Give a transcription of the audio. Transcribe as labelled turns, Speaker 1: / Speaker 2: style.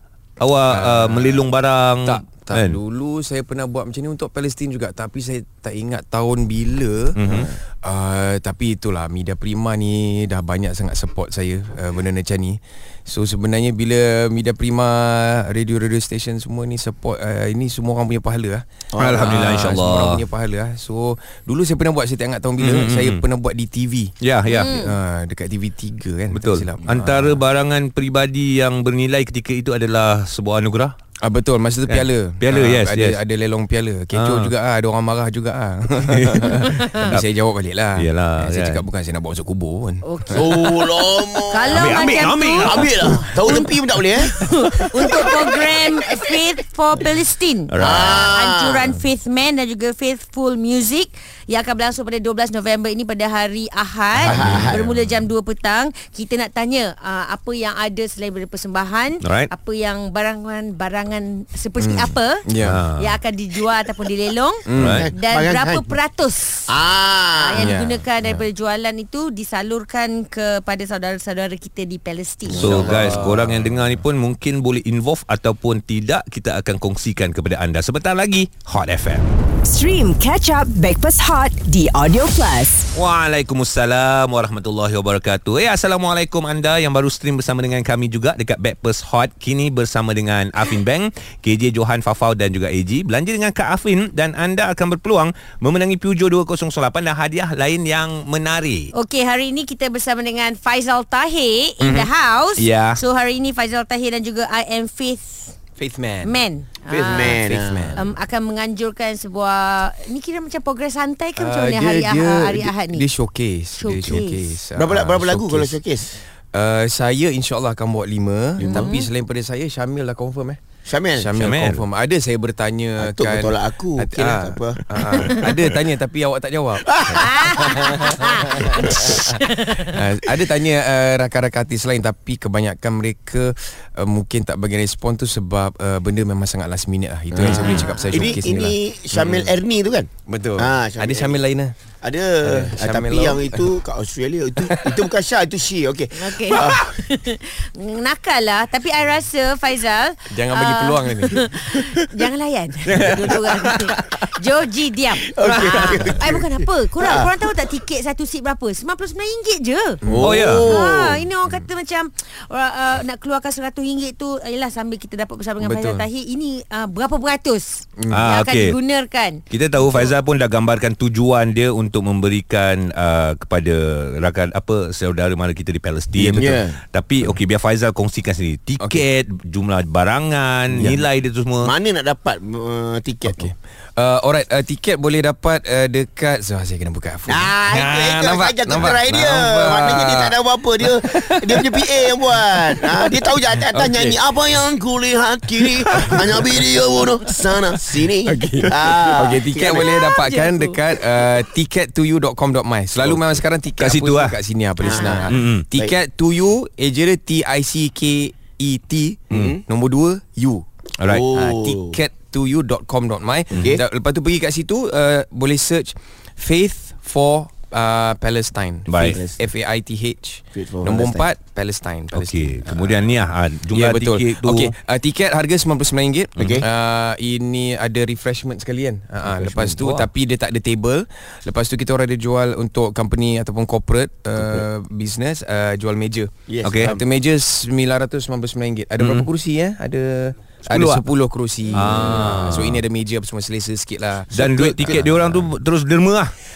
Speaker 1: awak uh, melilung barang
Speaker 2: Ah, Tak, tak
Speaker 1: kan?
Speaker 2: dulu saya pernah buat macam ni untuk Palestin juga tapi saya tak ingat tahun bila. Mm-hmm.
Speaker 1: Mhm.
Speaker 2: Uh, tapi itulah Media Prima ni dah banyak sangat support saya uh, benda macam ni. So sebenarnya bila Media Prima radio-radio station semua ni support uh, ini semua orang punya pahala lah.
Speaker 1: Oh, Alhamdulillah,
Speaker 2: Ah,
Speaker 1: insyaAllah. Mhm,
Speaker 2: Semua orang punya pahala lah. So dulu saya pernah buat saya tak ingat tahun bila. Mm-hmm. Saya pernah buat di TV.
Speaker 1: Ya, ya.
Speaker 2: Uh, dekat TV3 kan. tak
Speaker 1: Betul.
Speaker 2: silap. Ah.
Speaker 1: Antara barangan peribadi yang bernilai ketika itu adalah sebuah anugerah.
Speaker 2: Ah betul masa tu
Speaker 1: Kan?
Speaker 2: piala.
Speaker 1: Piala,
Speaker 2: Ah,
Speaker 1: yes,
Speaker 2: ada,
Speaker 1: yes.
Speaker 2: Ada lelong piala.
Speaker 1: Ah.
Speaker 2: Kecoh juga ah, ada orang marah juga ah. Tapi saya jawab balik lah.
Speaker 1: Yalah,
Speaker 2: Eh, Saya
Speaker 1: kan.
Speaker 2: cakap bukan saya nak bawa masuk kubur pun.
Speaker 3: Okey.
Speaker 4: Oh lama.
Speaker 3: Kalau
Speaker 1: Ambil,
Speaker 3: macam
Speaker 1: ambil,
Speaker 3: tu
Speaker 1: ambil.
Speaker 4: Ambil lah. Tahu tepi pun tak boleh eh.
Speaker 3: Untuk program Faith for Palestine
Speaker 1: Alright.
Speaker 3: Ah, Anjuran Faith Man dan juga Faithful Music Yang akan berlangsung pada 12 November ini pada hari Ahad, Bermula jam 2 petang Kita nak tanya ah, Apa yang ada selain daripada persembahan
Speaker 1: Alright.
Speaker 3: Apa yang barangan-barangan Seperti apa
Speaker 2: Ya.
Speaker 1: Ah.
Speaker 3: Yang akan dijual ataupun dilelong
Speaker 1: Alright.
Speaker 3: Dan
Speaker 4: Barangan.
Speaker 3: berapa peratus ah,
Speaker 4: Ah.
Speaker 3: Yang
Speaker 2: Ya.
Speaker 3: digunakan daripada jualan itu Disalurkan kepada saudara-saudara kita di Palestin
Speaker 1: So guys, korang yang dengar ni pun mungkin boleh involve ataupun tidak kita akan kongsikan kepada anda sebentar lagi Hot FM.
Speaker 5: Stream Catch Up Backpass Hot di Audio Plus.
Speaker 1: Waalaikumsalam warahmatullahi wabarakatuh. Eh assalamualaikum anda yang baru stream bersama dengan kami juga dekat Backpers Hot kini bersama dengan Afin Bank, KJ Johan Fafau dan juga AG. Belanja dengan Kak Afin dan anda akan berpeluang memenangi Peugeot 208 dan hadiah lain yang menarik.
Speaker 3: Okey, hari ini kita bersama dengan Faizal Tahir in
Speaker 2: Mhm.
Speaker 3: the house.
Speaker 1: Ya.
Speaker 3: So hari ini Faizal Tahir dan juga I am Faith
Speaker 2: Faith man.
Speaker 3: Man.
Speaker 4: Faith
Speaker 3: Ah,
Speaker 4: man.
Speaker 2: Faith man.
Speaker 3: Um, akan menganjurkan sebuah ni kira macam progres santai ke macam
Speaker 2: Ah,
Speaker 3: mana hari Ahad hari Ahad ni?
Speaker 2: Dia showcase, dia
Speaker 3: Showcase.
Speaker 2: showcase.
Speaker 4: Berapa
Speaker 2: Ah,
Speaker 4: berapa lagu kalau showcase?
Speaker 2: Uh, saya insyaAllah akan buat lima Tapi selain pada saya Syamil dah confirm eh
Speaker 4: Syamil.
Speaker 2: Syamil,
Speaker 1: Syamil.
Speaker 2: confirm Ada saya bertanya
Speaker 4: Atuk
Speaker 2: kan
Speaker 4: Ah, bertolak aku. Okey lah, tak apa.
Speaker 2: ah, Ada tanya tapi awak tak jawab Ah, Ada tanya uh, rakan-rakan artis lain Tapi kebanyakan mereka uh, Mungkin tak bagi respon tu Sebab uh, benda memang sangat last minute lah Itu yang saya boleh cakap Saya
Speaker 4: Ini
Speaker 2: showcase ni
Speaker 4: ini
Speaker 2: lah
Speaker 4: Syamil Erni tu kan?
Speaker 2: Betul
Speaker 4: Ah, Syamil
Speaker 2: Ada Syamil lain lah
Speaker 4: Ada
Speaker 2: Ada.
Speaker 4: ah,
Speaker 2: Syamil
Speaker 4: Tapi
Speaker 2: Law.
Speaker 4: yang itu Kat Australia Itu itu bukan Syah Itu she Okay
Speaker 3: Okey. Nakal lah Tapi I rasa Faizal
Speaker 2: Jangan bagi
Speaker 3: ah,
Speaker 2: peluang ni.
Speaker 3: Jangan layan Dua-dua orang. Joji diam
Speaker 4: Okey.
Speaker 3: Ah, I bukan apa Korang, korang tahu tak Tiket satu seat berapa RM99 je
Speaker 1: Oh, ya.
Speaker 3: Ha, ini orang kata macam orang, uh, nak keluarkan RM100 tu ialah sambil kita dapat bersama dengan
Speaker 2: Betul.
Speaker 3: Faizal Tahir ini uh, berapa beratus hmm. yang
Speaker 1: Ah,
Speaker 3: akan
Speaker 1: okey.
Speaker 3: digunakan.
Speaker 1: Kita tahu Faizal pun dah gambarkan tujuan dia untuk memberikan uh, kepada rakan apa saudara mara kita di Palestin.
Speaker 4: Ya, betul. Ya.
Speaker 1: Tapi okey biar Faizal kongsikan sendiri.
Speaker 2: Ya.
Speaker 1: Tiket, jumlah barangan, nilai dia tu semua.
Speaker 4: Mana nak dapat uh, tiket okay. tu
Speaker 2: Uh, alright, uh, tiket boleh dapat uh, dekat so, saya kena buka phone.
Speaker 4: Ah, itu
Speaker 2: Ah,
Speaker 4: itu nampak, saja
Speaker 2: nampak,
Speaker 4: terai dia.
Speaker 2: nampak.
Speaker 4: Maknanya dia tak ada apa-apa dia. Dia punya PA yang buat. Ah, dia tahu je atas okay.
Speaker 2: Okey.
Speaker 4: nyanyi apa yang kulihat kiri. Hanya video bunuh sana sini.
Speaker 2: Okey.
Speaker 4: Ah,
Speaker 2: Okey, tiket
Speaker 4: Okey.
Speaker 2: boleh dapatkan dekat uh, ticket2you.com.my. Selalu memang sekarang tiket
Speaker 1: Kat
Speaker 2: apa
Speaker 1: situ lah.
Speaker 2: semua kat sini apa ah. senang.
Speaker 4: Hmm,
Speaker 1: Mm-mm.
Speaker 2: Tiket to you, eja dia T I C K E T nombor 2 you.
Speaker 1: Alright.
Speaker 2: Oh. Uh,
Speaker 4: Hmm. Oh.
Speaker 2: ticket to you.com.my. Okay. Lepas tu pergi kat situ uh, boleh search Faith for Uh, Palestine
Speaker 1: Baik.
Speaker 2: Faith, F-A-I-T-H
Speaker 4: Faith for
Speaker 2: Nombor
Speaker 4: Palestine.
Speaker 2: 4 Palestine, Palestine.
Speaker 1: Okey, kemudian ni ah ah,
Speaker 2: Ya
Speaker 1: jumlah yeah,
Speaker 2: betul.
Speaker 1: tiket tu.
Speaker 2: Okey, uh, tiket harga RM99.
Speaker 4: Okey.
Speaker 2: Uh, ini ada refreshment sekali kan. Uh, uh, lepas tu
Speaker 1: Wah.
Speaker 2: tapi dia tak ada table. Lepas tu kita orang ada jual untuk company ataupun corporate, uh, business uh, jual meja.
Speaker 4: Yes,
Speaker 1: Okey.
Speaker 2: Satu meja RM999. Ada berapa kerusi ya? Ada 10 ada
Speaker 1: Hmm. ah?
Speaker 2: 10 kerusi. Ah. So ini ada meja apa semua selesa sikit lah.
Speaker 1: Dan duit tiket dia orang tu terus derma lah.